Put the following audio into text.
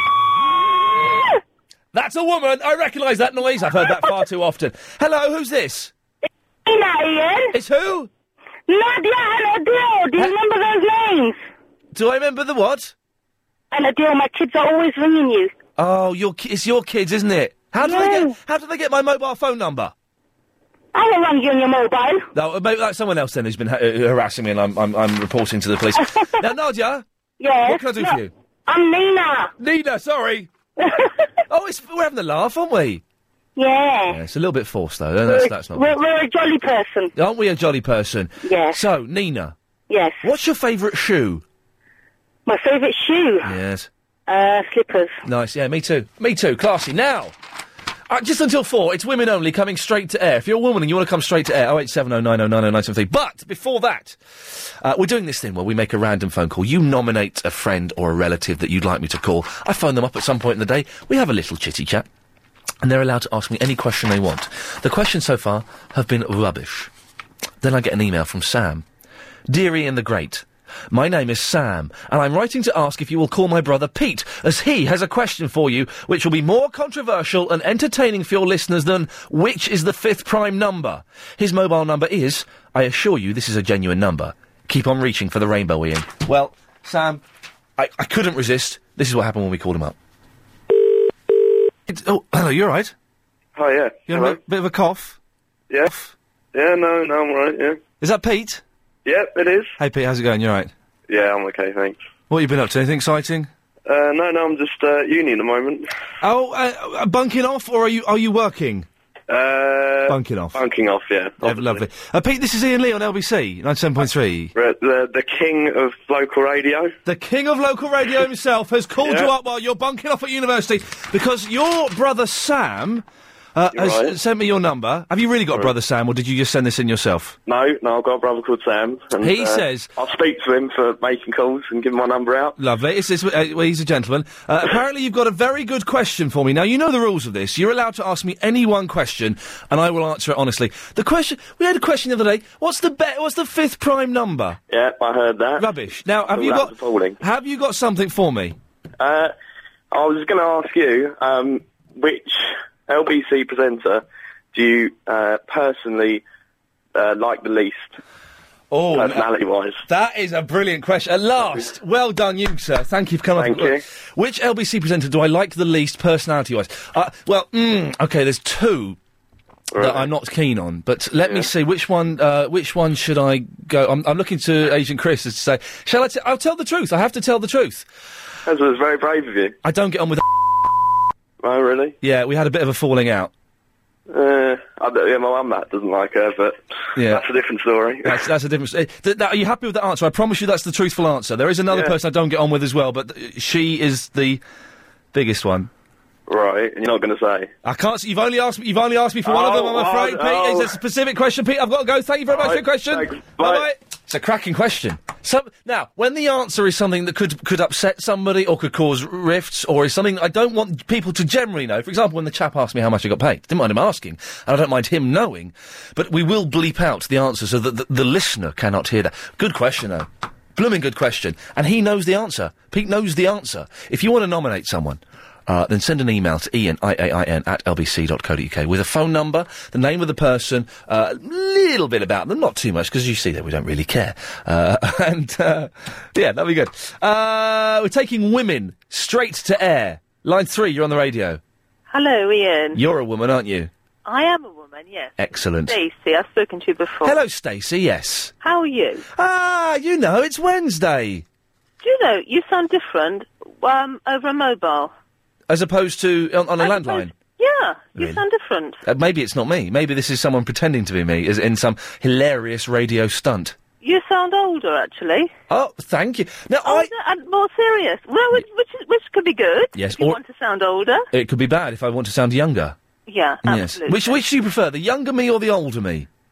That's a woman. I recognise that noise. I've heard that far too often. Hello, who's this? Ian. It's who? Nadia and Adele. Do you remember those names? Do I remember the what? And Adele, my kids are always ringing you. Oh, your ki- it's your kids, isn't it? How do they get? How do they get my mobile phone number? I will run you on your mobile. No, uh, maybe that's someone else then who's been ha- uh, harassing me, and I'm, I'm I'm reporting to the police. now, Nadia. Yes. What can I do No, for you? I'm Nina. Nina, sorry. oh, it's, we're having a laugh, aren't we? Yeah. Yeah, it's a little bit forced though. That's we're, that's not. We're, we're a jolly person. Aren't we a jolly person? Yes. So, Nina. Yes. What's your favourite shoe? My favourite shoe. Yes. Uh, slippers. Nice. Yeah, me too. Me too. Classy. Now, uh, just until four, it's women only coming straight to air. If you're a woman and you want to come straight to air, 08709090973. But before that, uh, we're doing this thing where we make a random phone call. You nominate a friend or a relative that you'd like me to call. I phone them up at some point in the day. We have a little chitty chat. And they're allowed to ask me any question they want. The questions so far have been rubbish. Then I get an email from Sam. Dear Ian the Great, my name is Sam, and I'm writing to ask if you will call my brother Pete, as he has a question for you, which will be more controversial and entertaining for your listeners than which is the fifth prime number. His mobile number is, I assure you, this is a genuine number. Keep on reaching for the rainbow, Ian. Well, Sam, I, I couldn't resist. This is what happened when we called him up. It's, oh, hello, you're right. Hi, yeah. You had a Hello. bit- bit of a cough. Yeah. Yeah, no, no, I'm alright, yeah. Is that Pete? Yep, it is. Hey, Pete, how's it going? You're right. Yeah, I'm okay, thanks. What have you been up to? Anything exciting? Uh, no, no, I'm just, uh, at uni at the moment. Oh, uh, uh, bunking off, or are you are you working? Uh. Bunking off. Bunking off, yeah. Yeah, lovely. Uh, Pete, this is Ian Lee on LBC 97.3. We're at The, the king of local radio. The king of local radio himself has called Yeah. you up while you're bunking off at university because your brother Sam uh, You're has right. sent me your number. Have you really got a brother Sam, or did you just send this in yourself? No, no, I've got a brother called Sam. And, He uh, says- I'll speak to him for making calls and give him my number out. Lovely. It's, it's, uh, well, he's a gentleman. Uh, apparently, you've got a very good question for me. Now, you know the rules of this. You're allowed to ask me any one question, and I will answer it honestly. The question we had a question the other day. What's the be- What's the fifth prime number? Yeah, I heard that. Rubbish. Now, have Oh, you that got was appalling. Have you got something for me? Uh, I was going to ask you, um, which LBC presenter do you uh, personally uh, like the least? Oh, personality-wise. That is a brilliant question. At last, well done, you, sir. Thank you for coming. Thank up. you. Which LBC presenter do I like the least, personality-wise? Uh, well, mm, okay, there's two that I'm not keen on, but let me see which one. Uh, which one should I go? I'm, I'm looking to Agent Chris as to say, shall I? T- I'll tell the truth. I have to tell the truth. That was very brave of you. I don't get on with. Oh, really? yeah, we had a bit of a falling out. Uh, I don't, yeah, my mum that doesn't like her, but Yeah. that's a different story. That's, that's a different. eh, Th- that, are you happy with that answer? I promise you, that's the truthful answer. There is another Yeah. person I don't get on with as well, but uh, she is the biggest one. right, and you're not going to say. I can't. See, you've only asked. me- You've only asked me for one of them. Oh, I'm afraid, oh, Pete. oh. It's a specific question, Pete. I've got to go. Thank you very much for your Alright, question. thanks. Bye Bye. bye. It's a cracking question. Some, now, when the answer is something that could could upset somebody or could cause rifts or is something I don't want people to generally know. For example, when the chap asked me how much I got paid, didn't mind him asking, and I don't mind him knowing, but we will bleep out the answer so that the, the listener cannot hear that. Good question, though. Blooming good question. And he knows the answer. Pete knows the answer. If you want to nominate someone, uh, then send an email to ian, I-A-I-N, at lbc.co.uk with a phone number, the name of the person, a little bit about them, not too much, because you see that we don't really care. Uh, and, uh, yeah, that'll be good. Uh, we're taking women straight to air. Line three, you're on the radio. Hello, Ian. You're a woman, aren't you? I am a woman, yes. Excellent. Stacey, I've spoken to you before. Hello, Stacey, yes. How are you? Ah, you know, it's Wednesday. Do you know, you sound different um, over a mobile. As opposed to on, on a landline. Yeah, you Really? sound different. Uh, maybe it's not me. Maybe this is someone pretending to be me is in some hilarious radio stunt. You sound older, actually. Oh, thank you. Now, older and more serious. Well, which, which, is- which could be good. Yes, If you or- want to sound older. it could be bad if I want to sound younger. Yeah, absolutely. Yes. Which which do you prefer, the younger me or the older me?